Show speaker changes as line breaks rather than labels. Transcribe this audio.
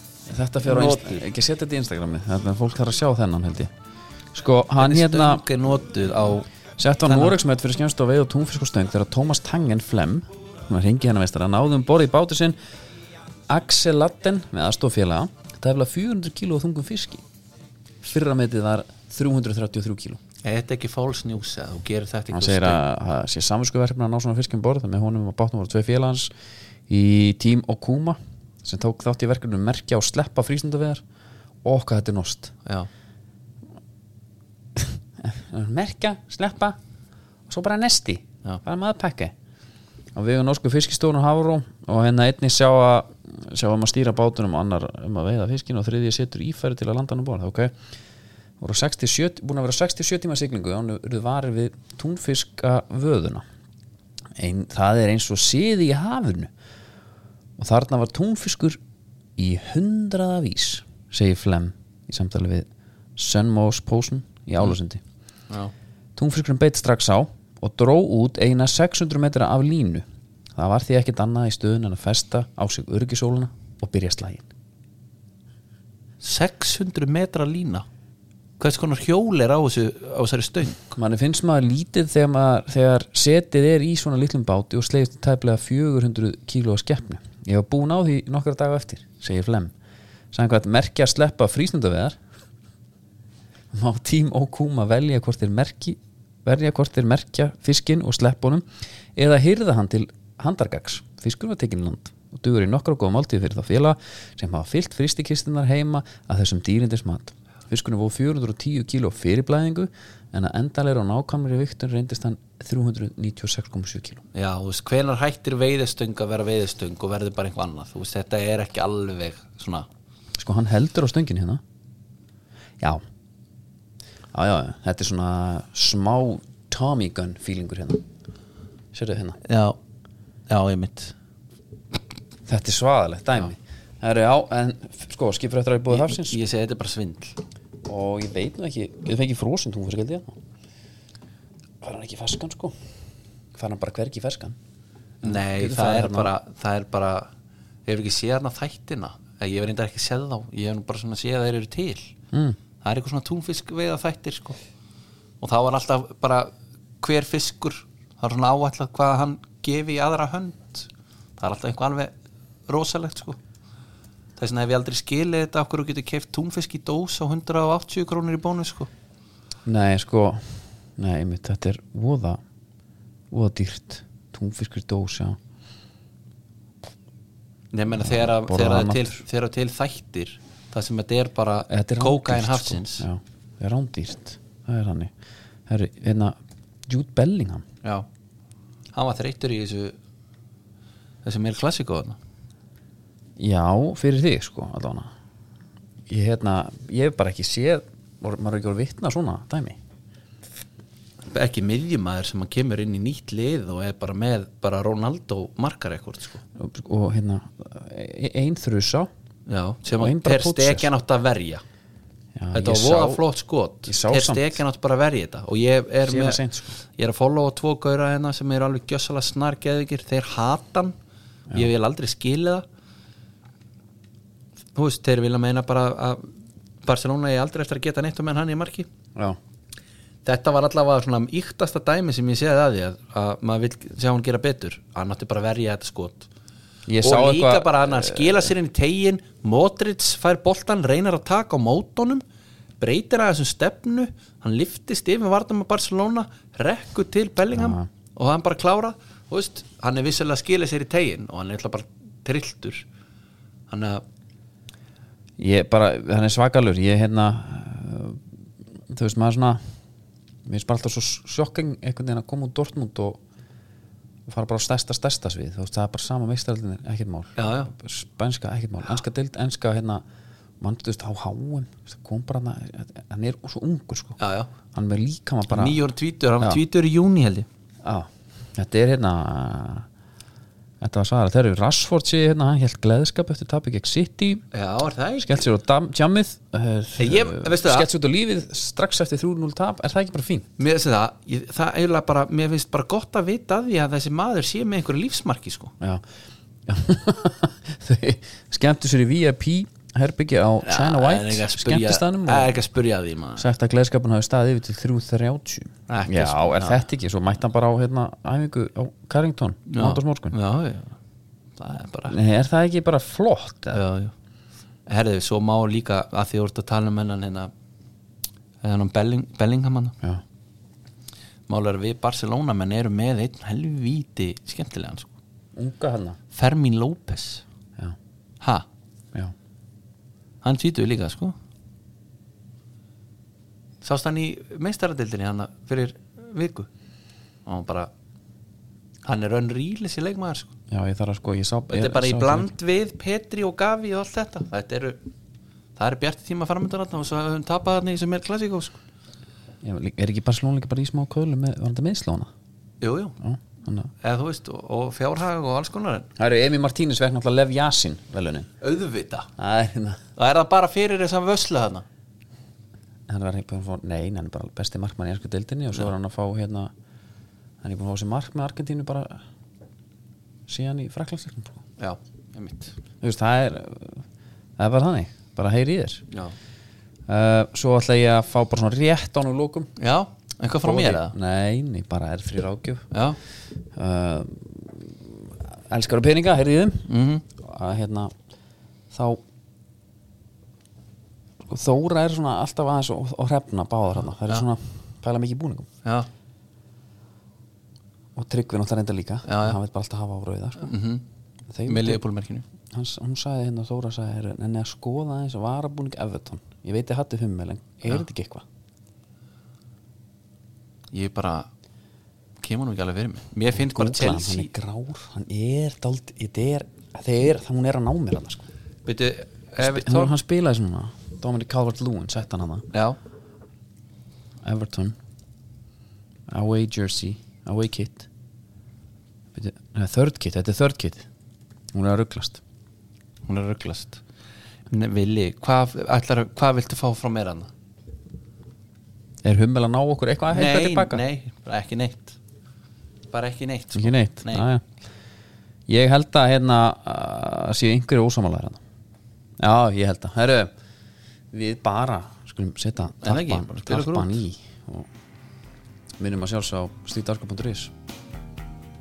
þetta fyrir á
Notuð.
Instagram ekki setja þetta í Instagrami þannig að fólk þarf að sjá þennan held ég sko hann hérna
stöng er notuð á
sett á Noregsmet fyrir skemmst á veið og túnfisk og stöng þegar Thomas Tangen Flem hann ringi hennar veistar að náðum borði í bátu sinn Axel Latten með aðstofélaga þetta hefla 400 kíló af þungum fiski fyrra metið var 333 kíló
er þetta ekki false news að þú gerir þetta ekki
hann
á
segir
stöng?
að það sé samvinskuverfni að ná svona fiskum borð með honum og bátnum voru tvei félagans í Tím og Kuma sem tók þátt í verkefnum merkja og sleppa frístundavegar og hvað þetta er nost
já,
Eh, merkja, sleppa og svo bara nesti,
Já.
bara maður pakka og við erum norsku fiskistórun Hafró og hérna einni sjá að sjá um að stýra bátunum og annar um að veiða fiskin og þriðja setur ífæri til að landa hann um borð ok, voru 60, búin að vera 67 tíma siglingu og hann eruð varið við túnfiska vöðuna Ein, það er eins og siði í hafinu og þarna var túnfiskur í hundraða vís segir Flem í samtali við Sunmos Pósen í Álasundi
já,
Túnfiskurinn beitt strax á og dró út eina 600 metra af línu það var því ekkit annað í stöðun en að festa á sig örgisóluna og byrja slægin
600 metra lína hvers konar hjól er á þessu á þessari stöng
manni finnst maður lítið þegar, maður, þegar setið er í svona litlum báti og slegist tæplega 400 kíló að skeppnu ég var búin á því nokkra daga eftir segir Flem samkvæmt merkja að sleppa frístundaveðar má tím og kúma velja hvort þeir merki velja hvort þeir merkja fiskinn og sleppunum eða hyrða hann til handargags fiskur var tekinn í land og dugur í nokkra góða máltíð fyrir þá félaga sem hafa fyllt fristikistunar heima að þessum dýrindis mat fiskunum voru 410 kíló fyrirblæðingu en að endalega á nákvæmri viktun reyndist hann 396,7 kíló
Já, þú veist, hvenar hættir veiðistöng að vera veiðistöng og verður bara einhvað annað þú veist, þetta er ekki alveg svona
sko hann heldur á stöngin hérna já já já, já. þetta er svona smá Tommy Gun feelingur hérna sérðu hérna
Já, já, einmitt
Þetta er svaðalegt dæmi Það eru já, en f- sko, skiprættur að búið hafsins
Ég segi, þetta er bara svindl
og ég veit nú ekki, ég fengi frósin túnfisk held ég Var hann ekki í ferskan sko? Var hann bara hvergi í ferskan?
Nei,
Getur
það
farið
er
þarna.
hérna.
bara það er bara, ég hef ekki séð hana þættina Eh, ég hef reyndar ekki séð þá ég hef nú bara svona séð að þeir eru til mm. það er eitthvað svona túnfisk veiða þættir sko. og þá var alltaf bara hver fiskur, það er svona áætlað hvað hann gefi í aðra hönd það er alltaf eitthvað alveg rosalegt sko. þess vegna hef ég aldrei skilið þetta okkur og getur keift túnfisk í dós á 180 krónur í bónus sko.
Nei, sko Nei, mitt, þetta er voða voða dýrt, túnfiskur dós já.
Nei, menna, þegar, að,
borða
þegar, að
hann
til,
aftur.
þegar að til þættir það sem þetta er bara
Þetta er
kókain
rándýrt,
hafsins
sko. Já, það er rándýrt, það er hannig Það er einna Jude Bellingham
Já, hann var þreyttur í þessu þessu meir klassíku þarna
Já, fyrir þig sko, allána Ég, hérna, ég hef bara ekki séð voru- maður er ekki voru vitna svona, dæmi
ekki miðjumæður sem hann kemur inn í nýtt lið og er bara með bara Ronaldo markarekord sko.
og, og hérna, e- ein þrjusá
Já, sem
Og
hann
einn bara
per
Potser.
stekjan átt að verja
Já,
þetta
ég
var voða
sá-
flott skot
ég sá
per
samt.
stekjan átt bara að verja þetta og ég er,
Sér
með,
það seint, sko.
ég er að followa tvo gauðra hérna sem eru alveg gjössalega snargeðvikir þeir hatan, ég vil aldrei skilja það þú veist, þeir vilja meina bara að Barcelona er aldrei eftir að geta neitt um enn hann í marki
Já,
þetta var allavega svona yktasta dæmi sem ég séði að því að, að maður vil sjá hún gera betur hann átti bara að verja þetta skot
Ég sá
og líka
eitthvað-
bara hann að skila sér inn í tegin Modric fær boltan, reynar að taka á mótonum breytir að þessum stefnu hann liftist yfir vartum að Barcelona rekku til Bellingham og hann bara klára þú veist, hann er vissilega að skila sér í tegin og hann er eitthvað bara trilltur hann að
ég bara, hann er svakalur ég hérna uh, þú veist maður svona mér finnst bara alltaf svo sjokking einhvern veginn að koma úr Dortmund og, og fara bara á stærsta stærsta svið þú veist það er bara sama meistaraldin ekkert mál
Já, já.
spænska ekkert mál, enska dild, enska hérna mann, þú veist á háum kom bara hann, hann er svo ungur sko
Já, já.
hann er líka maður bara
nýjór tvítur, hann
Já.
var tvítur í júni held ég
Já, þetta er hérna þetta var svara, þegar Rashford sé hérna, hann held gleðskap eftir tapi gegn City
já, er það ekki?
skellt sér á dam- jammið eh,
Ég- veistu það?
skellt sér út á lífið strax eftir 3-0 tap er það ekki bara fín?
Mér finnst það, ég, það eiginlega bara mér finnst bara gott að vita að því að þessi maður sé með einhverju lífsmarki sko
Já þau skemmtu sér í VIP herbyggja á China
Það er ekki
White
að spyrja-
skemmtistanum
það er
og
ekki að spyrja að því maður
sagt að gleðskapin hafi staðið yfir til 3.30
Ekki sko,
Já,
að
er þetta ekki? Svo mætti hann bara á hérna, æfingu á Carrington
Já.
mándagsmorgun
já, já, það er bara
Er það ekki bara flott? eða?
já, já. herðu, svo má líka að því þú ert að tala um hennan hérna hennan Belling, Bellingham hann
Já.
málar við Barcelona menn eru með einn helvíti skemmtilegan sko
Unga hana
Fermin López,
Já,
ha,
já
hann tvítuð líka sko sást hann í meistaradildinni hann fyrir viku og hann bara hann er önn rýlis í leikmaður sko.
Já, ég þarf að sko, ég sá
þetta er bara í bland við Petri og Gavi og allt þetta þetta eru það eru bjarti tíma framöndan þarna og svo höfum tapað þarna í sem er klassíkó sko.
ég, Er ekki Barcelona líka bara í smá köðlu með, var þetta meðslóna?
jú, jú,
Já, þannig að
eða þú veist og, og fjárhag og alls konar en
Það eru Emi Martínez vekk náttúrulega Lev Yasin velunin
auðvita,
Það er hérna
það er það bara fyrir þessan vöslu þarna
Hann var ekki búin að fá, nei, hann er bara besti markmann í ersku deildinni og svo var hann að fá hérna Hann er búin að fá sér mark með Argentínu bara síðan í fraklagsleiknum sko.
já, einmitt
Þú veist, það er það er bara þannig, bara heyri í þér
já,
uh, Svo ætla ég að fá bara svona rétt án og lókum
já eitthvað frá mér eða
Nei, nei, bara er þrjir ágjöf
já,
uh, elskar og peninga, heyrðu í þeim
mhm
að hérna þá sko, Þóra er svona alltaf aðeins og, og hrefna báðar hérna, það er svona pæla mikið í búningum
já,
og Tryggvi náttúrulega reynda líka
Já, Mhm. já.
hann veit bara alltaf hafa á rauða sko. mm
með liðbólmerkinu
hans, hún sagði hérna, Þóra sagði hérna, en að skoða aðeins varabúning Everton, ég veit ég hattu hummel en er þetta ekki eitthvað?
ég bara kemur nú ekki alveg fyrir mig mér finnst bara
Googla hann, hann
Chelsea
er grár, hann er dald, þetta er, þeir, það hún er að ná mér hann sko.
Beidu,
Sp-
Everton
hann spilaði svona, Dominic Calvert-Lewin sett hann hann
já,
Everton Away jersey Away kit Bíddu, nei, Third kit, þetta er third kit Hún er að rugglast
hún er rugglast Nei, Vili, hvað ætlar, hvað viltu fá frá mér hann?
Er hummel að ná okkur eitthvað að heita
Nei,
tilbaka?
nei, bara ekki neitt bara ekki neitt, sko.
Ekki neitt,
Nei.
aðja Ég held að hérna að séu einhverju ósámálaðir hérna. Já, ég held að Heru, Við bara skulum setja
Er það ekki?
tappan,
Bara spila okkur
tappan í og minnum að sjálfs á slítarka.is